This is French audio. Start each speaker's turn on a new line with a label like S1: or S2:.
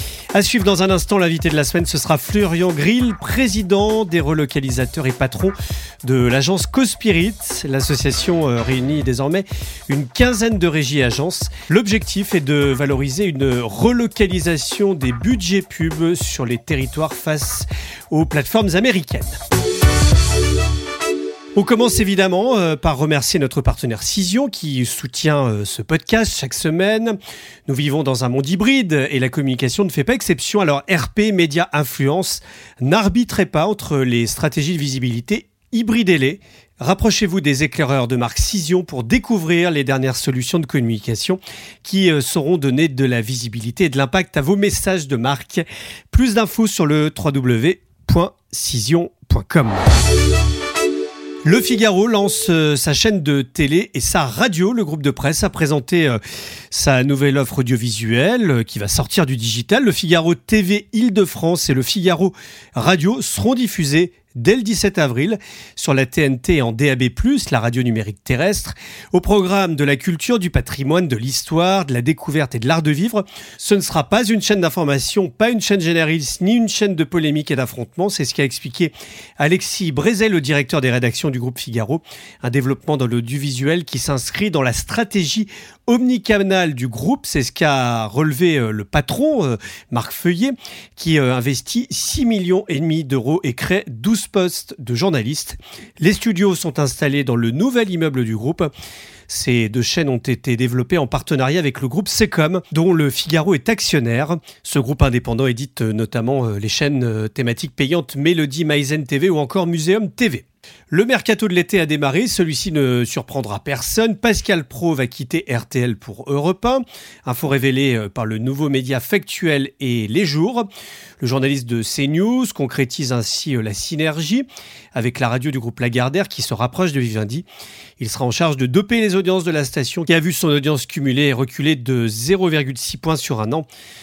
S1: À suivre dans un instant, l'invité de la semaine, ce sera Florian Grill, président des relocalisateurs et patron de l'agence Cospirit. L'association euh, réunit désormais une quinzaine de régies agences. L'objectif est de valoriser une relocalisation des budgets pubs sur les territoires face aux plateformes américaines. On commence évidemment euh, par remercier notre partenaire Cision qui soutient euh, ce podcast chaque semaine. Nous vivons dans un monde hybride et la communication ne fait pas exception. Alors RP, médias, influence, n'arbitrez pas entre les stratégies de visibilité, hybridez-les. Rapprochez-vous des éclaireurs de marque Cision pour découvrir les dernières solutions de communication qui euh, sauront donner de la visibilité et de l'impact à vos messages de marque. Plus d'infos sur le www.cision.com. Le Figaro lance euh, sa chaîne de télé et sa radio. Le groupe de presse a présenté euh, sa nouvelle offre audiovisuelle euh, qui va sortir du digital. Le Figaro TV Île-de-France et le Figaro Radio seront diffusés dès le 17 avril sur la TNT en DAB+, la radio numérique terrestre, au programme de la culture, du patrimoine, de l'histoire, de la découverte et de l'art de vivre. Ce ne sera pas une chaîne d'information, pas une chaîne généraliste, ni une chaîne de polémique et d'affrontement. C'est ce qu'a expliqué Alexis Brézel, le directeur des rédactions du groupe Figaro. Un développement dans l'audiovisuel qui s'inscrit dans la stratégie omnicanal du groupe. C'est ce qu'a relevé euh, le patron, euh, Marc Feuillet, qui euh, investit 6 millions et demi d'euros et crée 12 postes de journalistes. Les studios sont installés dans le nouvel immeuble du groupe. Ces deux chaînes ont été développées en partenariat avec le groupe Secom, dont le Figaro est actionnaire. Ce groupe indépendant édite notamment les chaînes thématiques payantes Mélodie, Maizen TV ou encore Muséum TV. Le mercato de l'été a démarré, celui-ci ne surprendra personne. Pascal Pro va quitter RTL pour Europe 1, info révélée euh, par le nouveau média Factuel et Les Jours. Le journaliste de CNews concrétise ainsi euh, la synergie avec la radio du groupe Lagardère qui se rapproche de Vivendi. Il sera en charge de doper les audiences de la station qui a vu son audience cumulée reculer de 0,6 points sur un an.